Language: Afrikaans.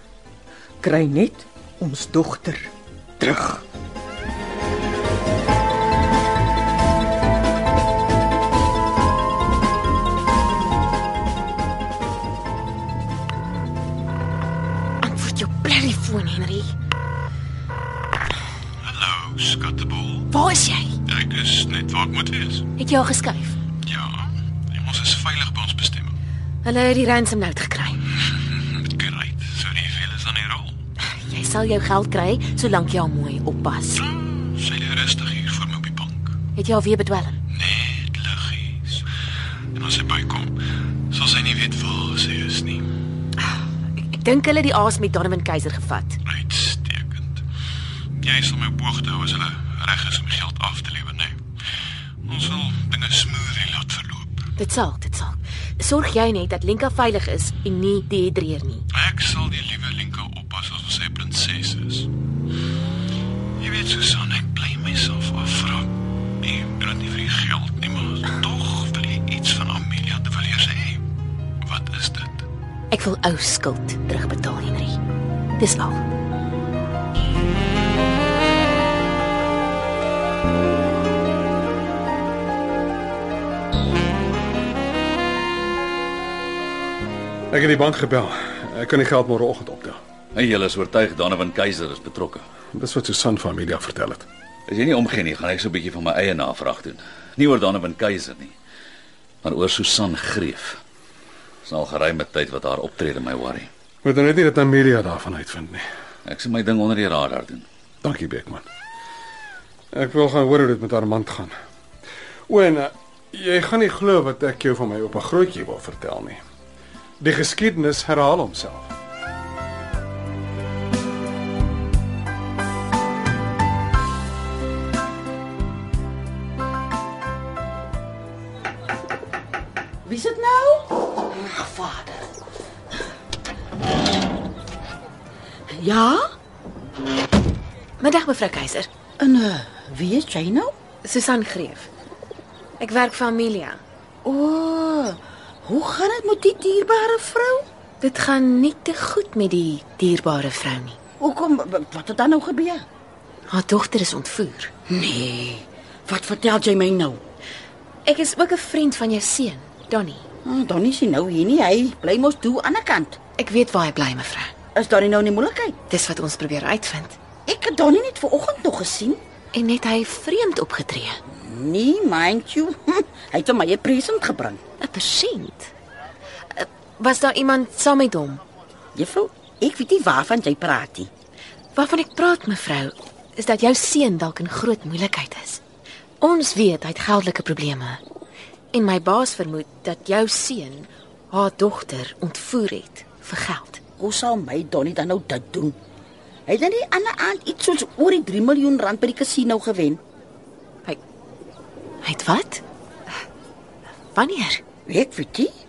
Kry net ons dogter terug. Antwoord jou blerrie foon, Henry. Hallo, skattebol. Waar is jy? Ek is net waar ek moet wees. Het jy al geskuif? Ja, en ons is veilig by ons bestemming. Hulle het die ransom note gekry. Great. So die veel is aan die rol. Jy sal jou geld kry solank jy haar mooi oppas. Ah, Sy lê rustig hier voor my op die bank. Het jy haar weer bedwelm? Net liggies. En as sy bykom, sal sy nie weet waar sy is nie. Ek, ek dink hulle het die aas met Donovan Keiser gevat. Uitstekend. Jy sal my boogte hou as hulle reg is om die geld af te lewer, né? Ons wil dinge smoothie laat verloop. Dit sal, dit sal. Sorg jy net dat Lenka veilig is en nie dehydreer nie. Ek sal die liewe Linka oppas as ons sy prinses is. Jy weet Susan, ek bly myself afvra. Nee, dit is nie vir die geld nie, maar tog wil jy iets van Amelia de Villiers hê. Wat is dit? Ek wil ou skuld terugbetaal, Henry. Dis al. Ek het die bank gebel. Ek kan die geld môreoggend optel. En jy is oortuig Donovan Keiser is betrokke. Dis wat Susan van media vertel het. As jy nie omgee nie, gaan ek so 'n bietjie van my eie navraag doen. Nie oor Donovan Keiser nie, maar oor Susan Greef. Dis nou al geruime tyd wat haar optrede my worry. Moet nou net nie dat Amelia daarvan uitvind nie. Ek sien my ding onder die radar doen. Dankie Beekman. Ek wil gaan hoor hoe dit met Armand gaan. O en eh, jy gaan nie glo wat ek jou van my op 'n grootjie wil vertel nie. Die geskiedenis herhaal homself. Wie is dit nou? Ja? Middag mevrou Keiser. En eh, uh, wie is jy nou? Susan Greef. Ek werk vir Amelia. O, oh, hoe gaan dit met die dierbare vrou? Dit gaan nie te goed met die dierbare vrou nie. Hoekom w- wat het dan nou gebeur? Haar dogter is ontvoer. Nee. Wat vertel jy my nou? Ek is ook 'n vriend van jou seun, Donnie. Oh, dan is hy nou hier nie. Hy bly mos toe aan die ander kant. Ek weet waar hy bly, mevrou. Is daar nie nou nie moeilikheid? Dis wat ons probeer uitvind. Ek het Donnie net vanoggend nog gesien. En net hy vreemd opgetree. Nee, mind you. hy het hom my 'n present gebring. 'n Persent. Eh, Was daar iemand saam met hom? Juffrou, ek weet nie waarvan jy praat nie. Waarvan ek praat, mevrou, is dat jou seun dalk in groot moeilikheid is. Ons weet hy het geldelike probleme. En my baas vermoed dat jou seun haar dogter ontvoer het vir geld. Hoe sal my Donnie dan nou dit doen? Hy het dan nie ander aand iets soos oor die 3 miljoen rand by die kasino gewen. Hy Hy het wat? Wanneer? Ek weet nie.